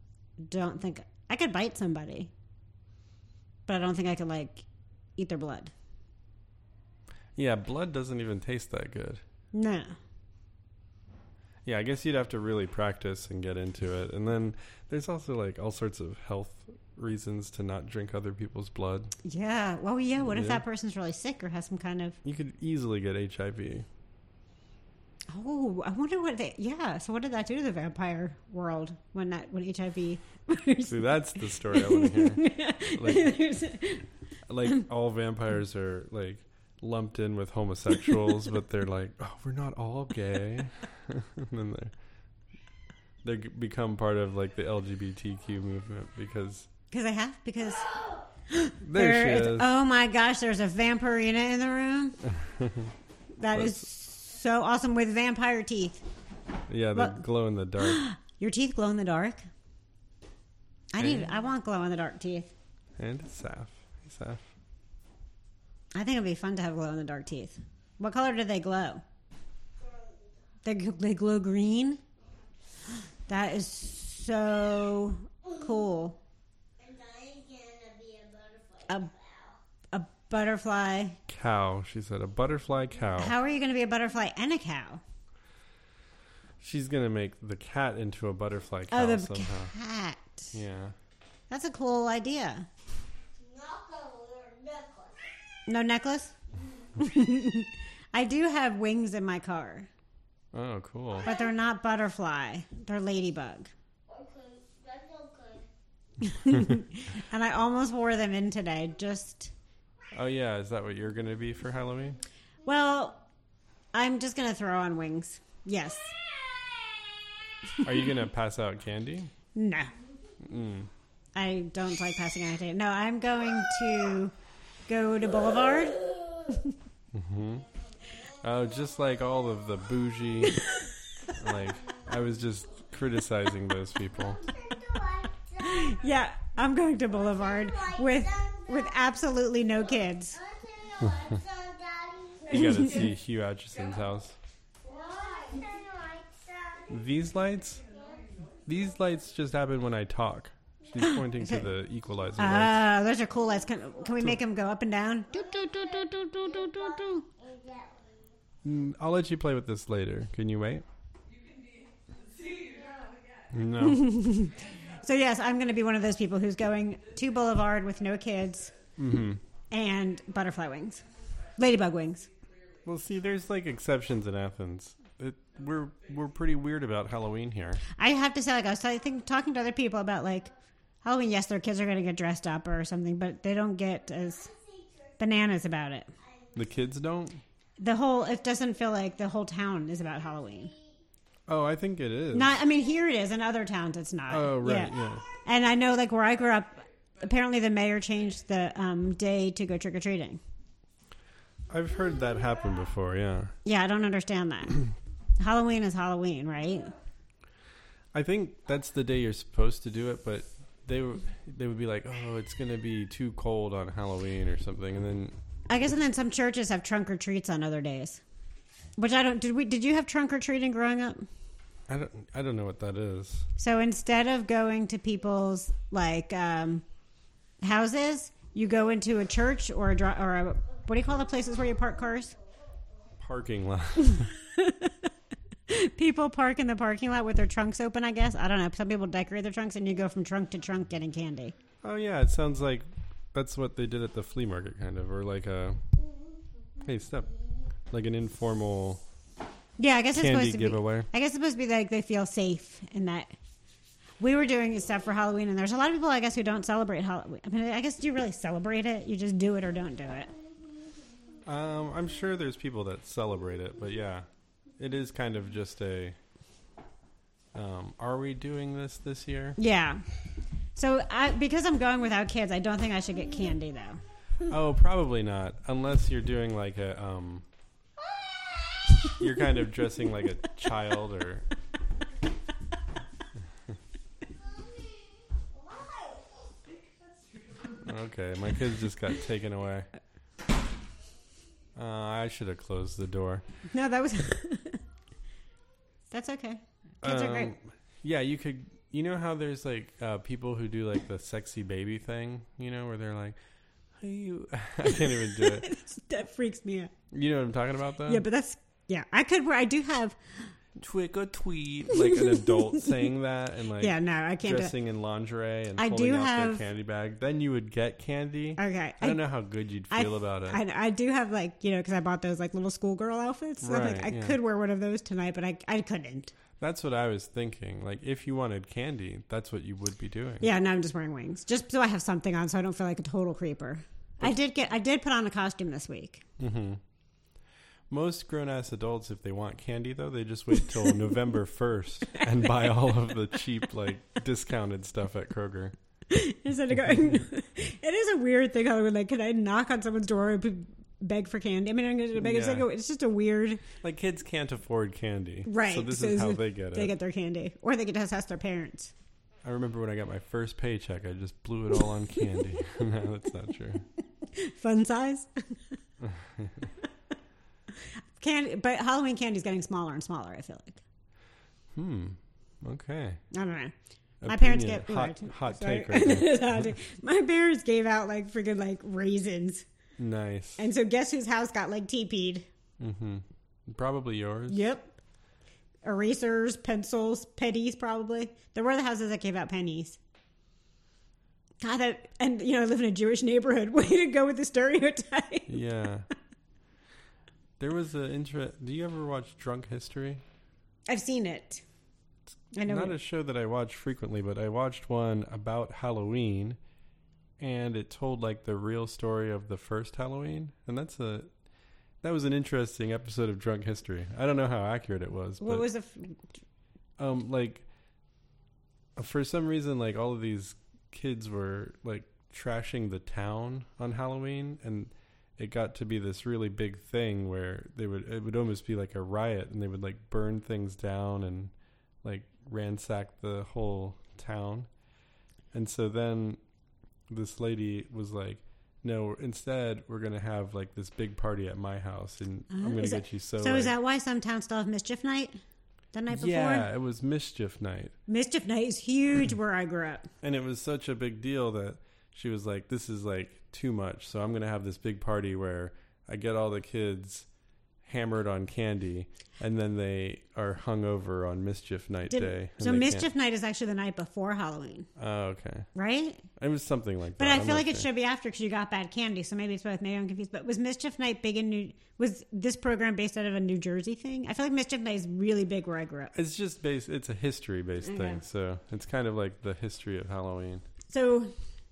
don't think I could bite somebody, but I don't think I could like eat their blood. Yeah, blood doesn't even taste that good. No. Yeah, I guess you'd have to really practice and get into it. And then there's also like all sorts of health reasons to not drink other people's blood. Yeah. Well, yeah. What if Yeah. that person's really sick or has some kind of You could easily get HIV. Oh, I wonder what they. Yeah. So what did that do to the vampire world when that when HIV? See, that's the story I want to hear. Like- Like all vampires are like lumped in with homosexuals, but they're like, oh, we're not all gay. and then they they become part of like the LGBTQ movement because because I have because there, she is- is. Oh my gosh, there's a vampirina in the room. That is so awesome with vampire teeth. yeah, they look. glow in the dark. Your teeth glow in the dark. I need. I want glow in the dark teeth. And it's Saf. Hey, Saf. I think it'd be fun to have glow in the dark teeth. What color do they glow? They, g- they glow green. That is so cool. And I'm gonna be a butterfly. A, a butterfly. Cow. She said a butterfly cow. How are you going to be a butterfly and a cow? She's gonna make the cat into a butterfly cow Oh, the somehow. cat. Yeah. That's a cool idea. Knuckle or necklace. No necklace? I do have wings in my car, Oh, cool. but they're not butterfly. They're ladybug. Okay, that's okay. And I almost wore them in today just Oh yeah, is that what you're gonna be for Halloween? Well, I'm just gonna throw on wings. Yes. Are you gonna pass out candy? No. I don't like passing out date. No, I'm going to go to Boulevard. Oh, just like all of the bougie. like I was just criticizing those people. Yeah, I'm going to Boulevard with with absolutely no kids. You gotta see Hugh Atchison's house. These lights, these lights just happen when I talk. She's pointing to the equalizer lights. Ah, those are cool lights. Can, can we make them go up and down? Doot, doot, doot, doot, doot, doot, doot, doot, doot. Mm, I'll let you play with this later. Can you wait? No. So yes, I'm going to be one of those people who's going to Boulevard with no kids Mm-hmm. and butterfly wings, ladybug wings. well, see, there's like exceptions in Athens. It, we're we're pretty weird about Halloween here. I have to say, like I was t- I think, talking to other people about like Halloween. Yes, their kids are going to get dressed up or something, but they don't get as bananas about it. The kids don't. The whole it doesn't feel like the whole town is about Halloween. Oh, I think it is. Not, I mean, here it is. In other towns, it's not. oh, right, yeah. And I know, like where I grew up, apparently the mayor changed the um, day to go trick or treating. I've heard that happen before. Yeah, Yeah, I don't understand that. Halloween is Halloween, right? I think that's the day you're supposed to do it, but they were they would be like, oh, it's gonna be too cold on Halloween or something, and then I guess, and then some churches have trunk or treats on other days. Which I don't. Did we? Did you have trunk or treating growing up? I don't I don't know what that is. So instead of going to people's like um, houses, you go into a church or a dri- or a what do you call the places where you park cars? Parking lot. People park in the parking lot with their trunks open. I guess I don't know. Some people decorate their trunks, and you go from trunk to trunk getting candy. Oh yeah, it sounds like that's what they did at the flea market, kind of, or like a hey step, like an informal Yeah, I guess it's candy supposed to be. giveaway. I guess it's supposed to be like they feel safe in that. We were doing stuff for Halloween, and there's a lot of people, I guess, who don't celebrate Halloween. I mean, I guess do you really celebrate it? You just do it or don't do it. Um, I'm sure there's people that celebrate it, but yeah, it is kind of just a. Um, are we doing this this year? Yeah. So I, because I'm going without kids, I don't think I should get candy though. Oh, probably not, unless you're doing like a um. You're kind of dressing like a child, or okay, my kids just got taken away. Uh, I should have closed the door. No, that was. That's okay. Kids are great. Um, Yeah, you could. You know how there's like uh, people who do like the sexy baby thing, you know, where they're like, "Hey, you," I can't even do it. that freaks me out. You know what I'm talking about, though. Yeah, but that's yeah. I could wear. I do have. trick or tweet, like an adult saying that, and like yeah, no, I can't do it. dressing in lingerie and I pulling do out have- their candy bag. Then you would get candy. Okay. I don't know how good you'd feel about it. I, I do have like you know because I bought those like little schoolgirl outfits. So I'm like, Right, I yeah. could wear one of those tonight, but I I couldn't. That's what I was thinking. Like, if you wanted candy, that's what you would be doing. Yeah, now I'm just wearing wings, just so I have something on, so I don't feel like a total creeper. I did get I did put on a costume this week. Most grown ass adults, if they want candy, though, they just wait till November 1st and buy all of the cheap, like, discounted stuff at Kroger. Instead of going, it is a weird thing. Hollywood. Like, can I knock on someone's door and be- beg for candy? I mean, I'm going to beg. It's, Yeah. like, it's just a weird Like, kids can't afford candy. right. So, this is how they get it. They get their candy, or they get to ask their parents. I remember when I got my first paycheck, I just blew it all on candy. no, that's not true. Fun size. candy, but Halloween candy is getting smaller and smaller. I feel like. Hmm. Okay. I don't know. My parents Opinion. get hot, right. hot Sorry. take right there. Hot take. My parents gave out like freaking like raisins, Nice. and so guess whose house got like teepeed? hmm Probably yours. Yep. Erasers, pencils, pennies, probably. There were the houses that gave out pennies. God, that, and you know, I live in a Jewish neighborhood. Way to go with the stereotype. Yeah. there was an interest. Do you ever watch Drunk History? I've seen it. I know. Not it- a show that I watch frequently, but I watched one about Halloween, and it told like the real story of the first Halloween, and that's a that was an interesting episode of Drunk History. I don't know how accurate it was, what but was the? f- um like for some reason like all of these kids were like trashing the town on Halloween and it got to be this really big thing where they would it would almost be like a riot and they would like burn things down and like ransack the whole town. And so then this lady was like no, instead we're gonna have like this big party at my house, and Uh, I'm gonna is get that- you so. So is like- that why some towns still have mischief night? The night before, yeah, it was mischief night, mischief night is huge where I grew up. and it was such a big deal that she was like this is like too much so i'm going to have this big party where i get all the kids hammered on candy and then they are hung over on mischief night Did- day and so they mischief night is actually the night before Halloween, can't- oh okay right? it was something like But that I I'm feel not like it sure. should be after because you got bad candy, so maybe it's both. Maybe I'm confused. But was Mischief Night big in New? Was this program based out of a New Jersey thing? I feel like Mischief Night is really big where I grew up. it's just based it's a history based Mm-hmm. thing so it's kind of like the history of halloween So,